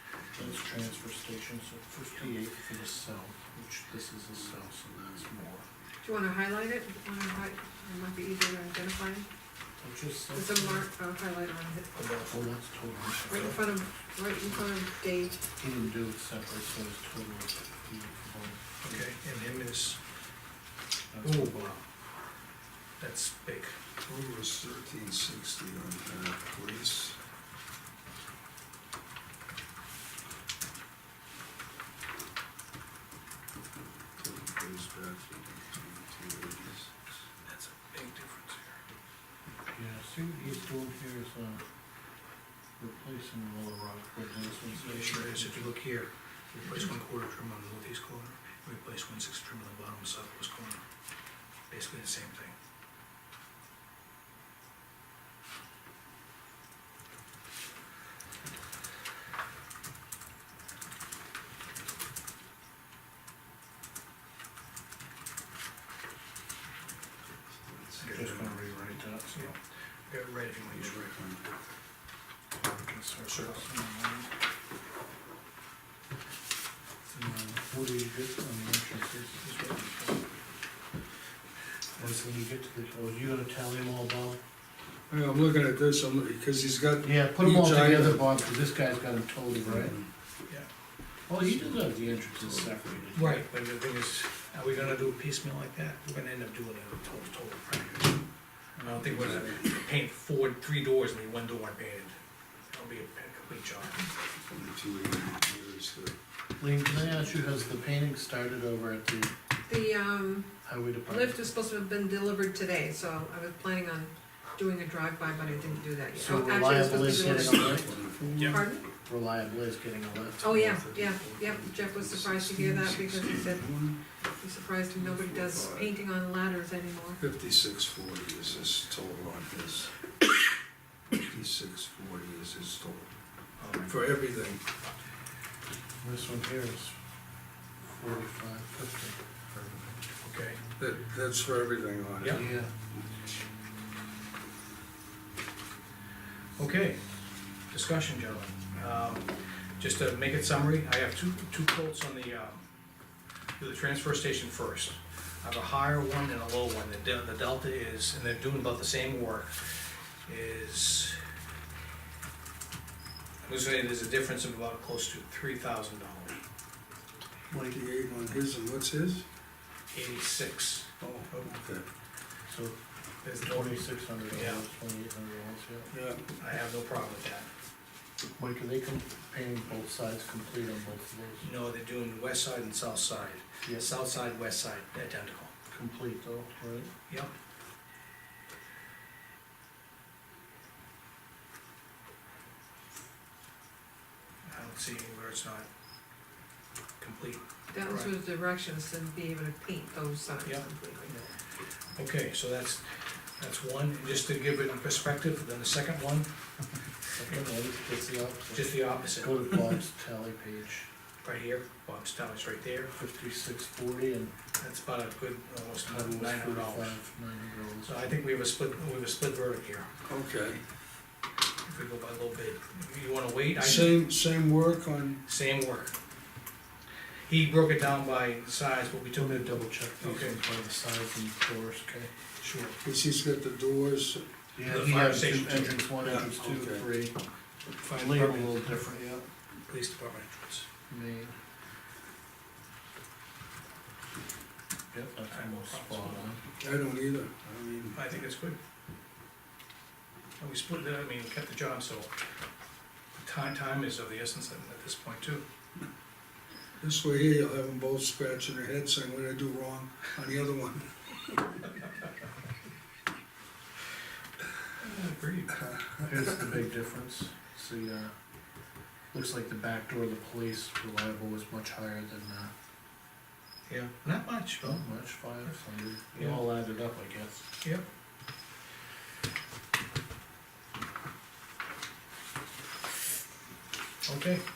those transfer stations, so fifty-eight for the south, which this is the south, so that's more. Do you wanna highlight it? Wanna hi- It might be easier to identify. Which is. There's a mark, a highlight on it, About, well, that's totally right in separate. front of, right in front of date. He didn't do it separate, so it's totally fifty-eight for both. Okay, and him is, That's Ooh. about- that's big. Total was thirteen sixty on the police. Total goes back to 1886. That's a big difference here. Yeah, see what he's doing here is, uh, replacing Little Rock with this one. so- Yeah, sure is, if you look here, replace one quarter trim on the northeast corner, replace one sixth trim on the bottom southwest corner. Basically the same thing. That's- Okay. Just gonna rewrite that, so. Get it right if you want to use right. we can circle Circle. some of them. And, uh, What do you get on the entrances? Once when you get to the, oh, you gonna tally them all, Bob? Hey, I'm looking at this, I'm, because he's got. Yeah, put them all Each item. together, Bob, because this guy's got them totally right. Yeah. Well, you do have the entrances separated. Right, but the thing is, are we gonna do a piecemeal like that? We're gonna end up doing a total, total frame. I don't think we're gonna paint four, three doors and leave one door unpainted. That'll be a complete job. Twenty-two eighty years, the Lean, can I ask you, has the painting started over at the The, um, highway department? lift is supposed to have been delivered today, so I was planning on doing a drive-by, but I didn't do that yet. So Oh, actually, I was reliable is supposed to do getting a it- lift, Yeah. Pardon? reliable is getting a lift. Oh, yeah, yeah, yeah, Jeff was surprised to hear that because he said, he's surprised nobody does painting on ladders anymore. Fifty-six forty is his total on his. Fifty-six forty is his total. For everything. This one here is forty-five fifty. Okay, That, that's for everything on it. Yeah. Yeah. okay. Discussion, gentlemen. Um, just to make it summary, I have two, two quotes on the, um, do the transfer station first. I have a higher one and a low one. The del- The delta is, and they're doing about the same work, is, I'm gonna say there's a difference of about close to three thousand dollars. Twenty-eight on his, and what's his? Eighty-six, Oh, okay. So there's no, twenty-six hundred Yeah. dollars, twenty-eight hundred dollars, yeah. Yeah. I have no problem with that. Mike, are they com- painting both sides complete on both of those? No, they're doing the west side and south side. The Yes, south side, west side, identical. complete though, right? Yep. I don't see anywhere it's not complete. That was his directions, to be able to paint those signs Yeah. completely. Okay, so that's, that's one, And just to give it in perspective, then the second one, Second, one, it's the opposite. just the opposite, Go to Bob's tally page, right here, Bob's Tower's right there, fifty-six forty and that's about a good, almost total was nine hundred dollars. forty-five, nine hundred So dollars. I think we have a split, we have a split verdict here, Okay. if we go by a little bit. You wanna wait? I- Same, same work on, Same work. He broke it down by size, but we I'm took gonna it, double check these Okay. ones by the sides and doors, okay? sure, because he's got the doors, Yeah, The he fire has two station. entrance, one Yeah, entrance, two, okay. three. fire Label a department, little different, yeah. police department entrance. Main. Yep, that's I have no almost spot problems with on. I don't either, I mean, I think that's good. And we split it, I mean, kept the job, so the time, time is of the essence at at this point too. this way here, you'll have them both scratching their heads saying, what did I do wrong on the other one? Agreed. Here's the big difference, see, uh, looks like the back door of the police reliable was much higher than, uh, Yeah, not much, not much, five hundred, it Yeah. all added up, I guess. Yep. Okay,